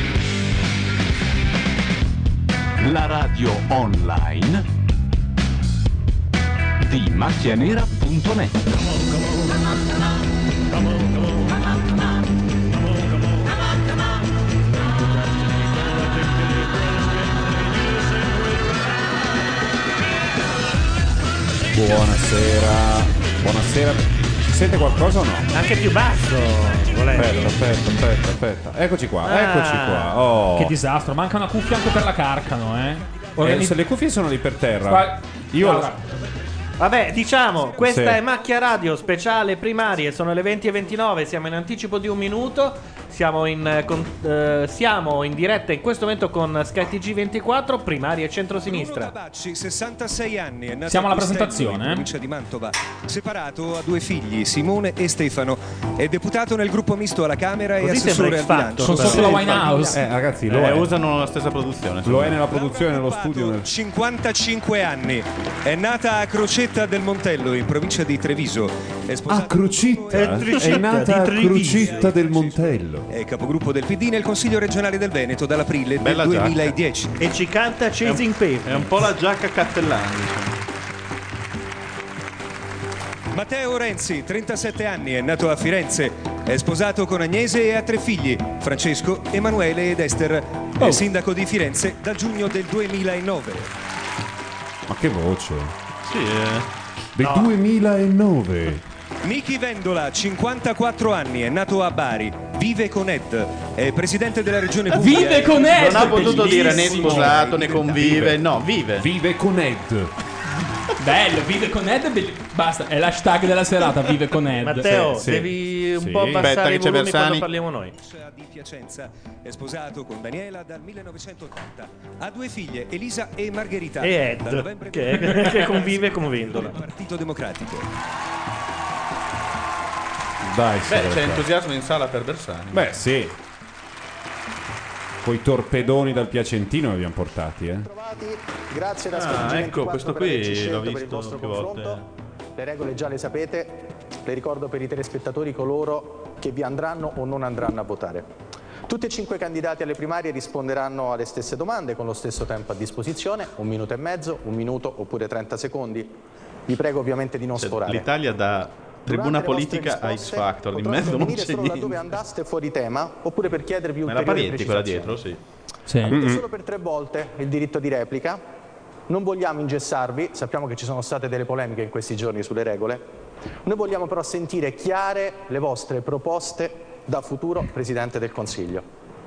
radio online di macchianera.net Buonasera, buonasera. Ci sente qualcosa o no? Anche più basso, Aspetta, volendo. aspetta, aspetta, aspetta. Eccoci qua, Ah. eccoci qua. Oh. Che disastro, manca una cuffia anche per la carcano, eh. Eh, Organizz- se le cuffie sono lì per terra. Qua- Io Allora, Vabbè, diciamo, questa Sì. è Macchia Radio speciale primarie, sono le 20 e 29, siamo in anticipo di un minuto, siamo in, eh, con- eh, siamo in diretta in questo momento con skytg 24 primarie Bruno centrosinistra. Tabacci, 66 anni, è nato Siamo a alla Castello, presentazione, in eh? provincia di Mantova. Separato ha due figli, Simone e Stefano. È deputato nel gruppo misto alla Camera Così e sembra assessore al X Factor, bilancio. sono però. sotto la Winehouse. Eh, ragazzi, lo Eh, è. usano la stessa produzione. Lo è secondo nella produzione, nello Laura studio. Papato, nel- 55 anni, è nata a Crocetta del Montello in provincia di Treviso. È sposata- Ah, Crocitta. È nata a Crocitta del Montello. È capogruppo del PD nel Consiglio regionale del Veneto dall'aprile Bella del giacca. 2010. E ci canta Chasing me. Paper. È un po' la giacca Cattellani. diciamo. Matteo Renzi, 37 anni, è nato a Firenze. È sposato con Agnese e ha tre figli, Francesco, Emanuele ed Esther. Oh. È sindaco di Firenze da giugno del 2009. Ma che voce. Sì, eh. Del 2009. Miki Vendola, 54 anni, è nato a Bari. Vive con Ed. È presidente della regione Puglia. Vive con Ed! Non ha potuto dire né Bellissimo. sposato né convive. No, vive. Vive con Ed. Bello, vive con Ed. è belli- Basta, è l'hashtag della serata, vive con Ed. Matteo, Sì, sì. devi un Sì. po' Aspetta abbassare che i c'è volumi quando Bersani. parliamo noi. di Piacenza. È sposato con Daniela dal 1980. Ha due figlie, Elisa e Margherita. E Da Ed, novembre che, che convive con Vendola. del Partito Democratico. Dai, Beh, Sara, c'è dai. entusiasmo in sala per Bersani. Beh, sì. Coi torpedoni dal Piacentino li abbiamo portati, eh. Trovati, grazie da Ah, Skytg24 ecco, questo per qui averci l'ho scelto per visto il vostro più confronto. Le regole già le sapete, le ricordo per i telespettatori coloro che vi andranno o non andranno a votare. Tutti e cinque i candidati alle primarie risponderanno alle stesse domande con lo stesso tempo a disposizione, un minuto e mezzo, un minuto oppure 30 secondi. Vi prego ovviamente di non Cioè, sforare. L'Italia da tribuna Durante le vostre politica a X risposte Factor, di potrò mezzo non intervenire c'è solo laddove niente. andaste fuori tema oppure per chiedervi Ma la ulteriori parietti quella precisazioni. dietro, sì. Sì. Avete solo per tre volte il diritto di replica. Non vogliamo ingessarvi, sappiamo che ci sono state delle polemiche in questi giorni sulle regole. Noi vogliamo però sentire chiare le vostre proposte da futuro Presidente del Consiglio.